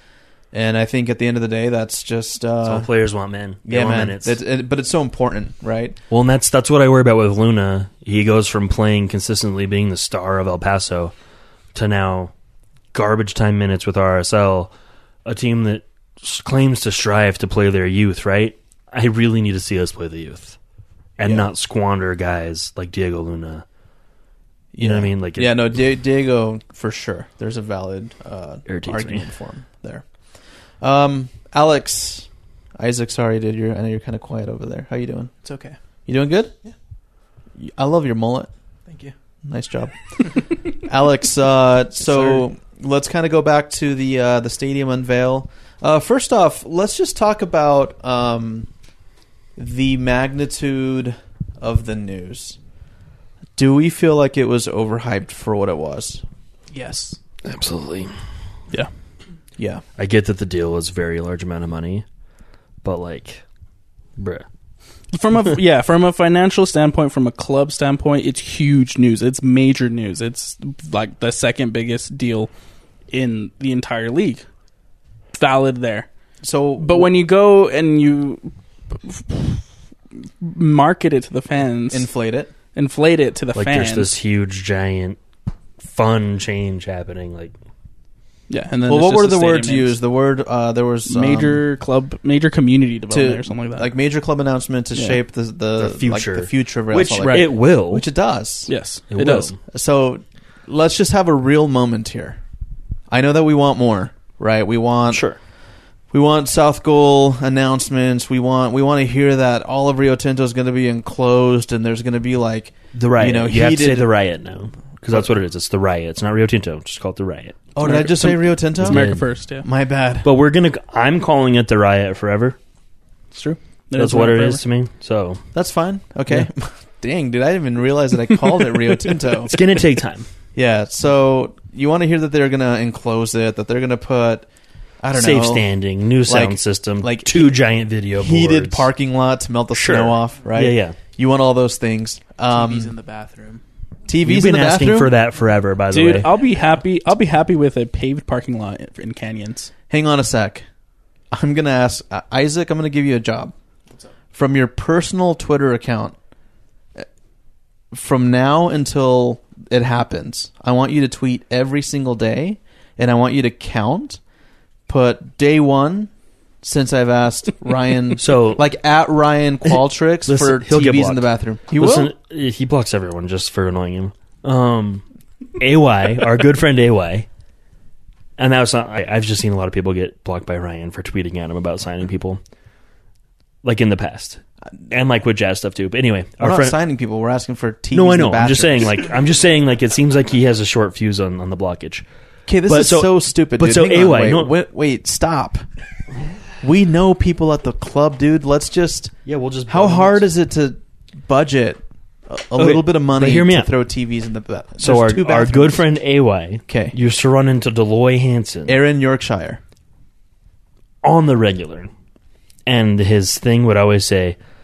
And I think at the end of the day, that's just So all uh, players want men. They yeah, want man. minutes. It's, it, but it's so important, right? well, and that's that's what I worry about with Luna. He goes from playing consistently, being the star of El Paso, to now garbage time minutes with RSL, a team that s- claims to strive to play their youth. Right? I really need to see us play the youth, and Yeah. not squander guys like Diego Luna. You know what I mean? Like, it- yeah, no, Di- Diego for sure. There's a valid uh, Irritates me. argument for him there. Um, Alex, Isaac, sorry, dude. You're, I know you're kind of quiet over there. How you doing? It's okay. You doing good? Yeah. I love your mullet. Thank you. Nice job, Alex. Uh, so let's kind of go back to the uh, the stadium unveil. Uh, first off, let's just talk about um, the magnitude of the news. Do we feel like it was overhyped for what it was? Yes. absolutely. Yeah, I get that the deal was a very large amount of money, but like, bruh. from a yeah from a financial standpoint from a club standpoint it's huge news it's major news it's like the second biggest deal in the entire league valid there So, but when you go and you market it to the fans inflate it, inflate it to the Like, fans there's this huge, giant, fun change happening. Like, yeah and then well, it's what just were a the stadium words names. used? The word uh, there was um, major club major community development to or something like that like major club announcement to Yeah. shape the the, The like, future. the future of Real which Salt Lake. it will, which it does. yes It it, will. does So let's just have a real moment here. I know that we want more, right? We want sure. we want South Goal announcements. We want we want to hear that all of Rio Tinto is going to be enclosed, and there's going to be like The riot. You know, you have to say heated- the riot now because that's what it is. It's the riot. It's not Rio Tinto. Just call it the riot. oh, did I just say Rio Tinto? it's america first yeah My bad. But we're gonna. I'm calling it the riot forever. it's true That's what it is to me. So That's fine. Okay. Dang, dude, I didn't even realize that I called it Rio Tinto. it's gonna take time. Yeah. So you want to hear that they're going to enclose it, that they're going to put I don't Safe know standing, new sound system, like like two giant video heated boards. parking lot to melt the Sure. snow off, right? Yeah, yeah. You want all those things. Um, TV's in the bathroom. TVs You've in been the asking bathroom. for that forever, by the way. Dude, I'll be happy. I'll be happy with a paved parking lot in canyons. Hang on a sec. I'm gonna ask uh, Isaac. I'm gonna give you a job from your personal Twitter account. uh, From now until it happens, I want you to tweet every single day, and I want you to count. Put day one since I've asked Ryan, So- like at Ryan Qualtrics for Listen, he'll get TVs in the blocked. bathroom. He will. Listen, he blocks everyone just for annoying him. Um, AY, our good friend AY, and that was not, I, I've just seen a lot of people get blocked by Ryan for tweeting at him about signing people, like in the past, and like with jazz stuff too. But anyway, We're our not friend. signing people. We're asking for TVs. no, I in the know. I'm just bathroom. saying, like, I'm just saying, like, it seems like he has a short fuse on, on the blockage. Okay, this But is so, so- stupid. but dude. so Hang on, AY, wait, no- wait, wait, stop. we know people at the club, dude. Let's just. Yeah, we'll just. How hard is it to budget a, a Okay, little bit of money but hear me to out. throw TVs in the ba- so? Our, there's two our bathrooms. good friend AY, Okay. used to run into Deloy Hansen. Aaron Yorkshire. on the regular. And his thing would always say,